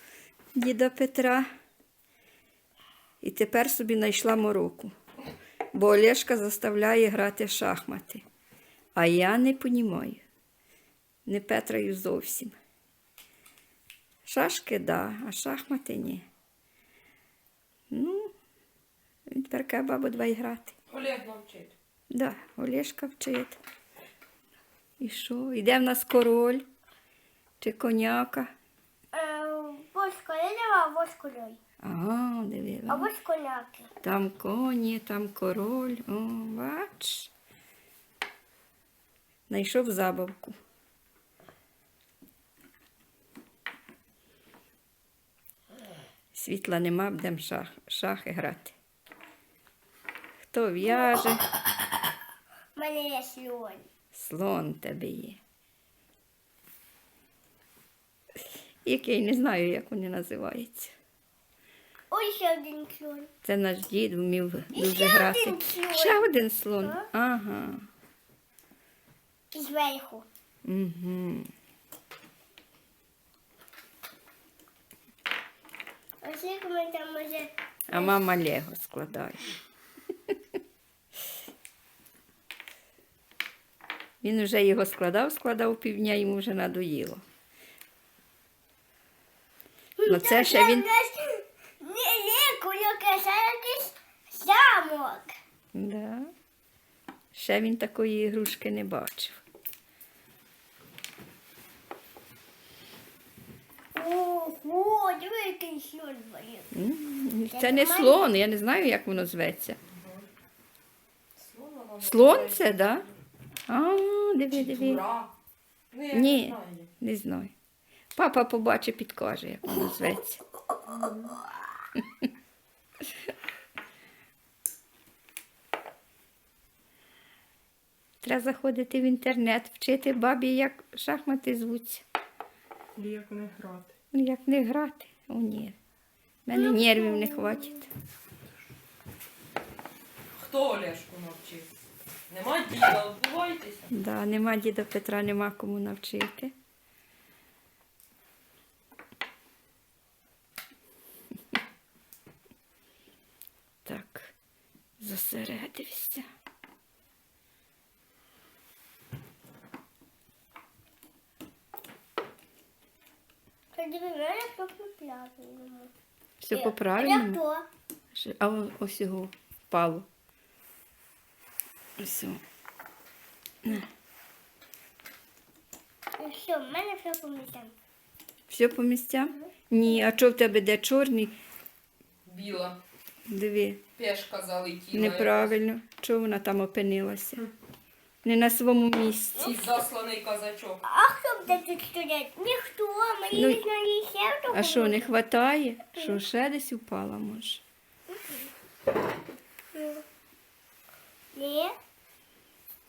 діда Петра. І тепер собі знайшла мороку. Бо Олешка заставляє грати в шахмати. А я не понімаю не Петрою зовсім. Шашки да, а шахмати ні. Ну, він тепер каже, бабу, давай грати. Олег навчить. Да, Олешка вчить. І що? Іде в нас король чи коняка? Ось колява, а ось король. Ага, А дивила. ось коляки. Там коні, там король. О, бач. Знайшов забавку. Світла нема, будемо шах, шахи грати. Хто в'яже, У мене є слон. слон тебе є. Який не знаю, як вони називаються. Ось ще один слон. Це наш дід вмів дуже ще грати. один слон. Ще один слон. Так. Ага. Зверху. Угу. Ось як ми там може. А мама Лего складає. Він вже його складав, складав півдня, йому вже надоїло. Ну це ще він. Замок. Да. Ще він такої ігрушки не бачив. Ого, диви, який слон. Це не слон, я не знаю, як воно зветься. Слон це, да? А, диви, диви. Ні. не знаю. Папа побачить, підкаже, як воно зветься. Треба заходити в інтернет, вчити бабі, як шахмати звуться. І Як не грати. Ну, Як не грати? О, ні. У мене нервів не хватить. Хто Олешку навчив? Нема діла, вбивайтеся. Да, нема діда Петра, нема кому навчити. Так, зосередився. Та диви, в мене все по-правильному. Все по правильному. А А ось його впало. Ось. о. Ну все, в мене все по місцям. Все по місцям? Ні, а що в тебе де чорний? Біла. Диви, Пешка залетіла. неправильно. Чого вона там опинилася? не на своєму місці. І засланий казачок. А хто буде тут стоять? Ніхто, мені Ну, ну, ще А що, не вистачає? Що ще десь упала, може? Ні.